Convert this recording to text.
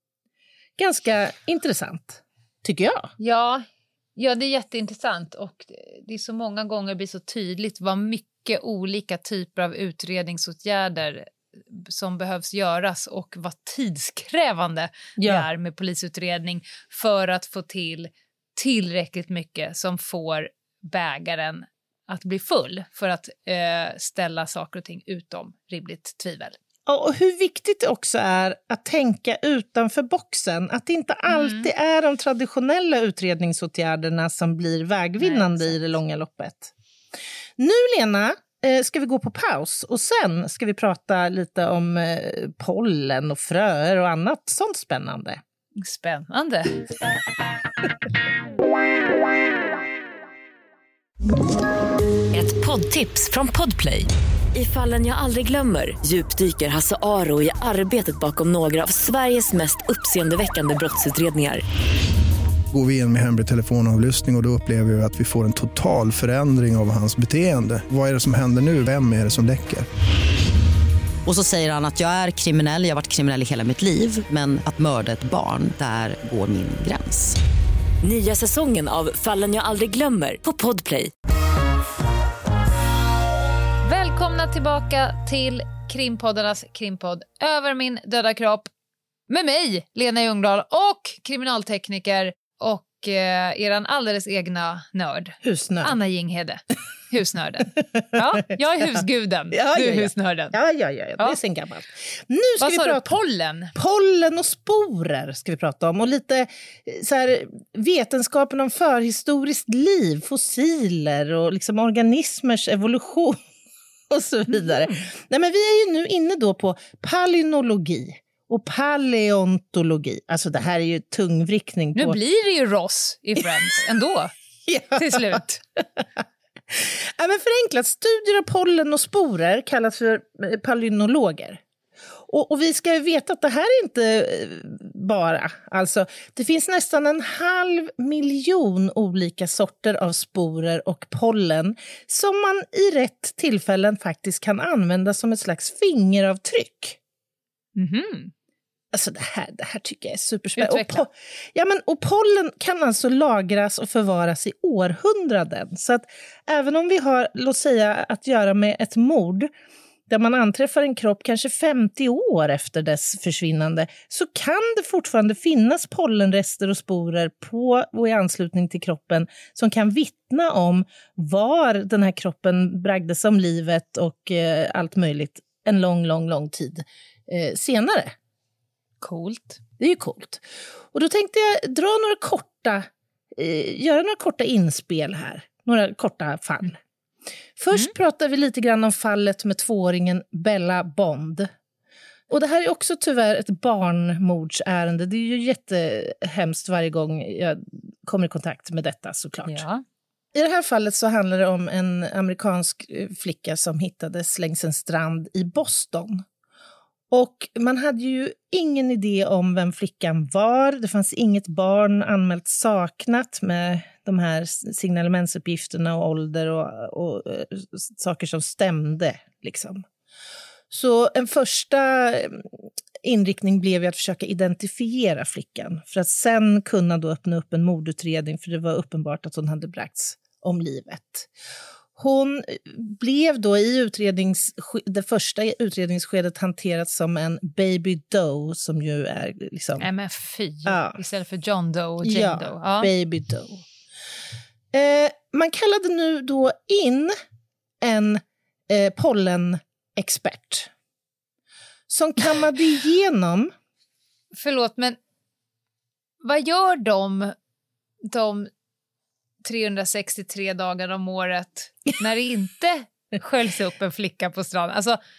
Ganska intressant, tycker jag. Ja, ja, det är jätteintressant och det är så många gånger blir så tydligt vad mycket olika typer av utredningsåtgärder som behövs göras och vad tidskrävande Ja. det är med polisutredning för att få till tillräckligt mycket som får bägaren att bli full för att eh, ställa saker och ting utom rimligt tvivel. Och hur viktigt det också är att tänka utanför boxen. Att det inte alltid är de traditionella utredningsåtgärderna som blir vägvinnande Nej, i det långa loppet. Nu, Lena, eh, ska vi gå på paus och sen ska vi prata lite om eh, pollen och fröer och annat sånt spännande. Spännande. Ett poddtips från Podplay. I fallen jag aldrig glömmer djupdyker Hasse Aro i arbetet bakom några av Sveriges mest uppseendeväckande brottsutredningar. Går vi in med hemlig telefonavlyssning och, och då upplever vi att vi får en total förändring av hans beteende. Vad är det som händer nu? Vem är det som läcker? Och så säger han att jag är kriminell, jag har varit kriminell i hela mitt liv men att mörda ett barn, där går min gräns. Nya säsongen av Fallen jag aldrig glömmer på Podplay. Välkomna tillbaka till krimpoddarnas krimpodd Över min döda kropp med mig, Lena Ljungdahl, och kriminaltekniker och eh, eran alldeles egna nörd, Husnöd. Anna Jinghede, husnörden. Ja, jag är husguden, Ja, du ja, är ja. husnörden. Ja, ja, ja, det Ja. är sen gammalt. Nu ska Vad vi sa du, prata pollen? pollen och sporer ska vi prata om och lite eh, så här, vetenskapen om förhistoriskt liv, fossiler och liksom organismers evolution och så vidare. Nej, men vi är ju nu inne då på palynologi och paleontologi. Alltså det här är ju tungvrickning Nu på... blir det ju Ross i Friends ändå, Ja. till slut. Men förenklat, studier av pollen och sporer kallas för palynologer. Och, och vi ska ju veta att det här är inte eh, bara... Alltså, det finns nästan en halv miljon olika sorter av sporer och pollen som man i rätt tillfällen faktiskt kan använda som ett slags fingeravtryck. Mhm. Alltså det här, det här tycker jag är superspännande. Och, po- ja, men, och pollen kan alltså lagras och förvaras i århundraden. Så att även om vi har, låt säga, att göra med ett mord där man anträffar en kropp kanske 50 år efter dess försvinnande så kan det fortfarande finnas pollenrester och sporer på och i anslutning till kroppen som kan vittna om var den här kroppen bragdes om livet och eh, allt möjligt en lång, lång, lång tid eh, senare. Coolt. Det är ju coolt. Och då tänkte jag dra några korta, eh, göra några korta inspel här. Några korta fall. Först pratar vi lite grann om fallet med tvååringen Bella Bond. Och det här är också tyvärr ett barnmordsärende. Det är ju jättehemskt varje gång jag kommer i kontakt med detta såklart. Ja. I det här fallet så handlar det om en amerikansk eh, flicka som hittades längs en strand i Boston. Och man hade ju ingen idé om vem flickan var. Det fanns inget barn anmält saknat med de här signalementsuppgifterna och ålder och, och eh, saker som stämde. Liksom. Så en första eh, inriktning blev att försöka identifiera flickan för att sen kunna då öppna upp en mordutredning för det var uppenbart att hon hade bragts om livet. Hon blev då i utrednings, det första utredningsskedet hanterat som en baby doe som ju är liksom... Fy, Ja. istället för John Doe och Jane Ja, Doe. Ja. baby doe. Eh, man kallade nu då in en eh, pollenexpert som kammade igenom... Förlåt, men vad gör de de 363 dagarna om året när det inte sköljs upp en flicka på stranden. Alltså,